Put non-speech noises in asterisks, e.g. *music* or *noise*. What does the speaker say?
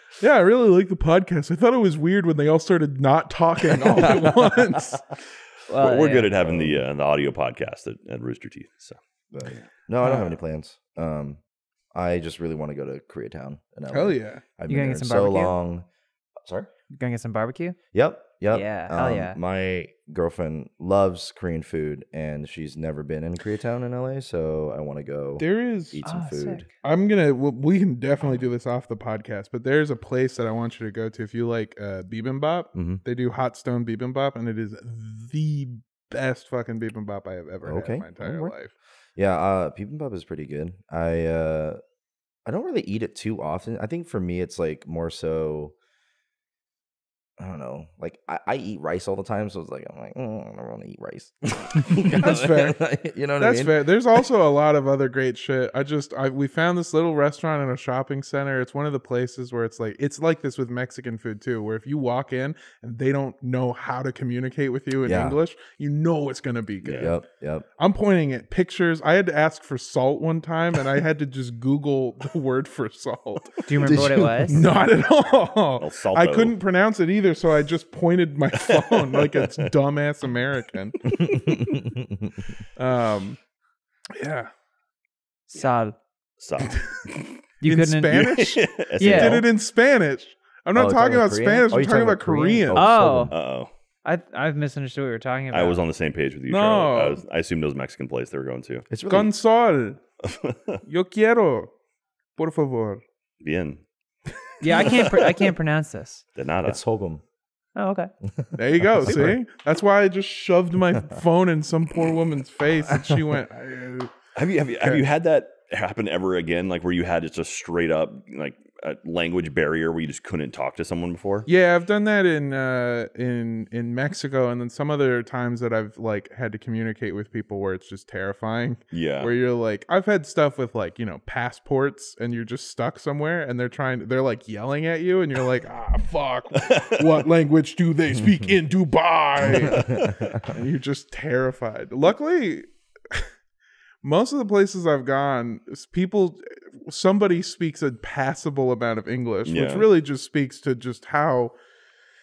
Yeah, I really like the podcast. I thought it was weird when they all started not talking all at *laughs* once. Well, we're we're yeah. good at having the uh, the audio podcast at, at Rooster Teeth. So But, no, I don't have Uh, any plans. Um, I just really want to go to Koreatown. In LA. Hell yeah. I've You been gonna there get in some so barbecue? long. Sorry. Gonna get some barbecue? Yep. Yep. Yeah, hell Um, yeah. My girlfriend loves Korean food, and she's never been in Koreatown in LA, so I want to go There is eat some Ah, food. sick. I'm gonna. Well, we can definitely do this off the podcast, but there's a place that I want you to go to if you like uh, bibimbap. Mhm. They do hot stone bibimbap, and it is the best fucking bibimbap I have ever had Okay, in my entire alright. life. Yeah, uh, bibimbap is pretty good. I uh, I don't really eat it too often. I think for me, it's like more so. I don't know. Like I, I eat rice all the time, so it's like I'm like mm, I don't want to eat rice. *laughs* *laughs* That's fair. *laughs* you know what That's I mean? fair. There's also a lot of other great shit. I just I we found this little restaurant in a shopping center. It's one of the places where it's like it's like this with Mexican food too, where if you walk in and they don't know how to communicate with you in Yeah. English, you know it's gonna be good. Yep, yep. I'm pointing at pictures. I had to ask for salt one time, and I had to just Google the word for salt. Do you remember Did what it was? Not at all. El Salto. I couldn't pronounce it either, so I just pointed my *laughs* phone like it's dumbass American. Um, yeah. Sal. So, *laughs* You in couldn't. Spanish? *laughs* Yeah. Did it in Spanish. I'm not Oh, talking talking about Korean? Spanish. Oh, I'm you're talking talking about about Korean? Korean. Oh, Oh, Uh oh. I I've misunderstood what you were talking about. I was on the same page with you. No. Charlotte. I, was, I assumed it was Mexican place they were going to. It's really Consol. Yo quiero. Por favor. Bien. Yeah, I *laughs* can't. Pr- I can't pronounce this. De nada. it's Hogum. Oh, okay. There you go. *laughs* See? That's why I just shoved my phone in some poor woman's face and she went, "I- *laughs* Have you have you have you had that happen ever again? Like where you had just a straight up like a language barrier where you just couldn't talk to someone before? Yeah, I've done that in uh in in Mexico and then some other times that I've like had to communicate with people where it's just terrifying. Yeah. Where you're like I've had stuff with like, you know, passports and you're just stuck somewhere and they're trying they're like yelling at you and you're like, "Ah, fuck. *laughs* what language do they speak in *laughs* Dubai?" and you're just terrified. Luckily, most of the places I've gone, people, somebody speaks a passable amount of English, which really just speaks to just how.